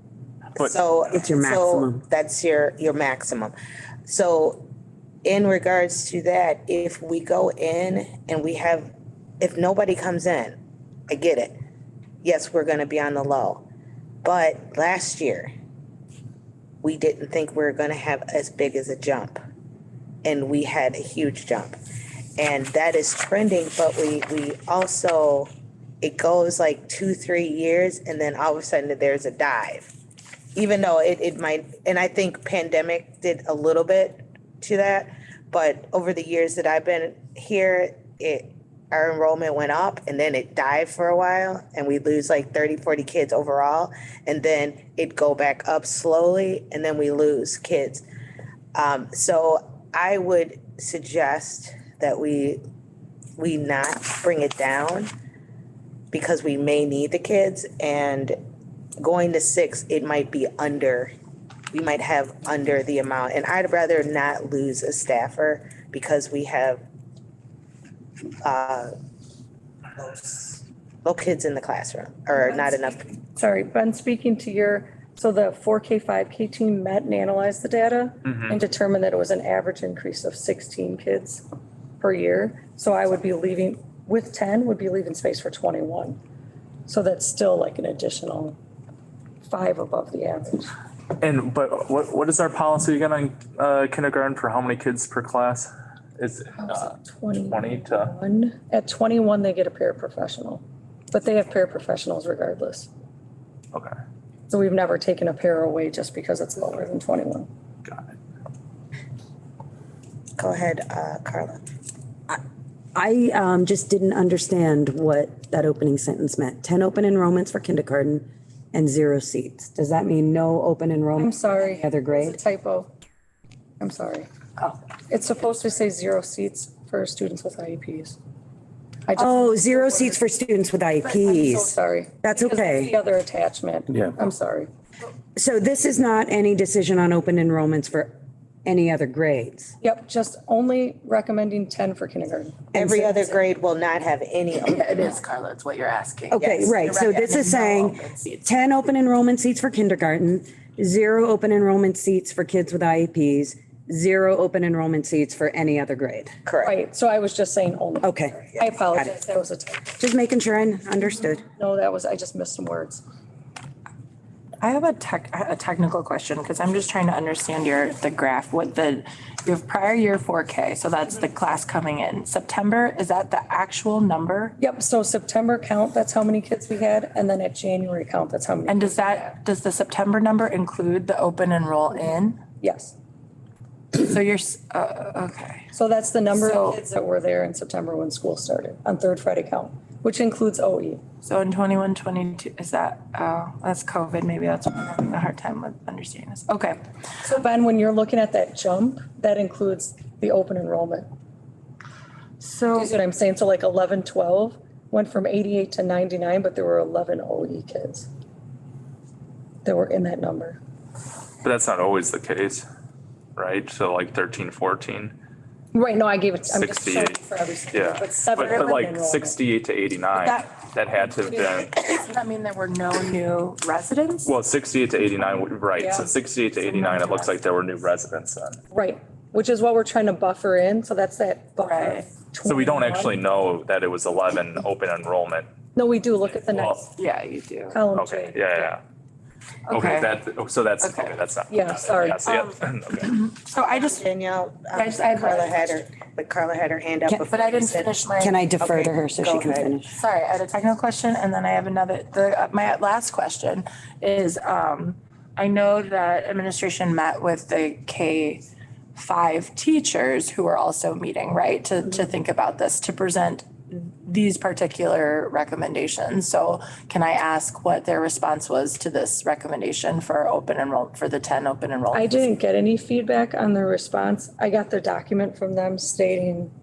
But- So. It's your so maximum. That's your, your maximum. So in regards to that, if we go in and we have, if nobody comes in, I get it. Yes, we're gonna be on the low. But last year, we didn't think we were gonna have as big as a jump and we had a huge jump. And that is trending, but we, we also, it goes like two, three years and then all of a sudden there's a dive. Even though it, it might, and I think pandemic did a little bit to that, but over the years that I've been here, it, our enrollment went up and then it dived for a while and we lose like 30, 40 kids overall. And then it go back up slowly and then we lose kids. Um, so I would suggest that we, we not bring it down because we may need the kids and going to six, it might be under, we might have under the amount. And I'd rather not lose a staffer because we have uh, low s- low kids in the classroom or not enough. Sorry, Ben, speaking to your, so the four K, five K team met and analyzed the data Mm-hmm. and determined that it was an average increase of sixteen kids per year. So I would be leaving, with ten, would be leaving space for twenty-one. So that's still like an additional five above the average. And, but what, what is our policy again on, uh, kindergarten for how many kids per class? Is, it, uh, twenty to, Twenty-one, at twenty-one, they get a paraprofessional, but they have paraprofessionals regardless. okay, So we've never taken a pair away just because it's lower than twenty-one. got it. Go ahead, uh, Carla. I um, just didn't understand what that opening sentence meant. 10 open enrollments for kindergarten and zero seats. Does that mean no open I'm enrollment? sorry. Other grade? Oh. It's a typo. I'm sorry. It's supposed to say zero seats for students with IEPs. I just- Oh, zero seats for students with I'm so IEPs. Sorry. That's Because okay. The other attachment. Yeah. I'm sorry. So this is not any decision on open enrollments for any other grades. Yep, just only recommending ten for kindergarten. Every other grade will not have any. It is, Carla, it's what you're asking. Okay, Yes, right. you're So right. this is saying It's- 10 open enrollment seats for kindergarten, zero open enrollment seats for kids with IEPs, zero open enrollment seats for any other grade. Correct. Right, so I was just saying only. Okay. I apologize. That was a typo. Just making sure I understood. No, that was, I just missed some words. I have a tech, a technical question, because I'm just trying to understand your, the graph, what the, you have prior year four K, so that's the class coming in. September, is that the actual number? Yep, so September count, that's how many kids we had, and then at January count, that's how many. And does that, does the September number include the open and roll in? Yes. So you're, s- uh, okay. So that's the number of So- kids that were there in September when school started, on third Friday count, which includes E. OE. So in 21, 22, is that, oh, that's COVID, maybe that's why I'm having a hard time with understanding this. Okay. So Ben, when you're looking at that jump, that includes the open enrollment. So. You see what I'm saying? So like 11, 12 went from 88 to 99, but there were 11 OE kids that were in that number. But that's not always the case, right? So like thirteen, fourteen, Right, no, I gave it, I'm just showing 68. for every school, yeah. but seven But open like enrollment. sixty-eight to eighty-nine, That- that had to have been, Does that mean there were no new residents? well, sixty-eight to eighty-nine, right, so Yeah. sixty-eight to eighty-nine, it looks like there were new residents then. Right, which is what we're trying to buffer in, so that's that buffer. Right. So we don't 21. actually know that it was eleven open enrollment. No, we do, look at the Well, next Yeah, you do. column. Okay, Jay. yeah, yeah, yeah. Okay, Okay. that, oh, so that's, Okay. okay, that's not. Yeah, sorry. Yeah, see it? Okay. So I just, Danielle, um, I just- I have- Carla had her, but Carla had her hand up before. but I you didn't said- finish my. Can I defer to her so go she can ahead. finish? Sorry, I had a technical question and then I have another, the, uh, my last question is, um, I know that administration met with the K five teachers who are also meeting, right? To, to think about this, to present these particular recommendations. So can I ask what their response was to this recommendation for open enroll, for the ten open enrollment? I didn't get any feedback on the response. I got the document from them stating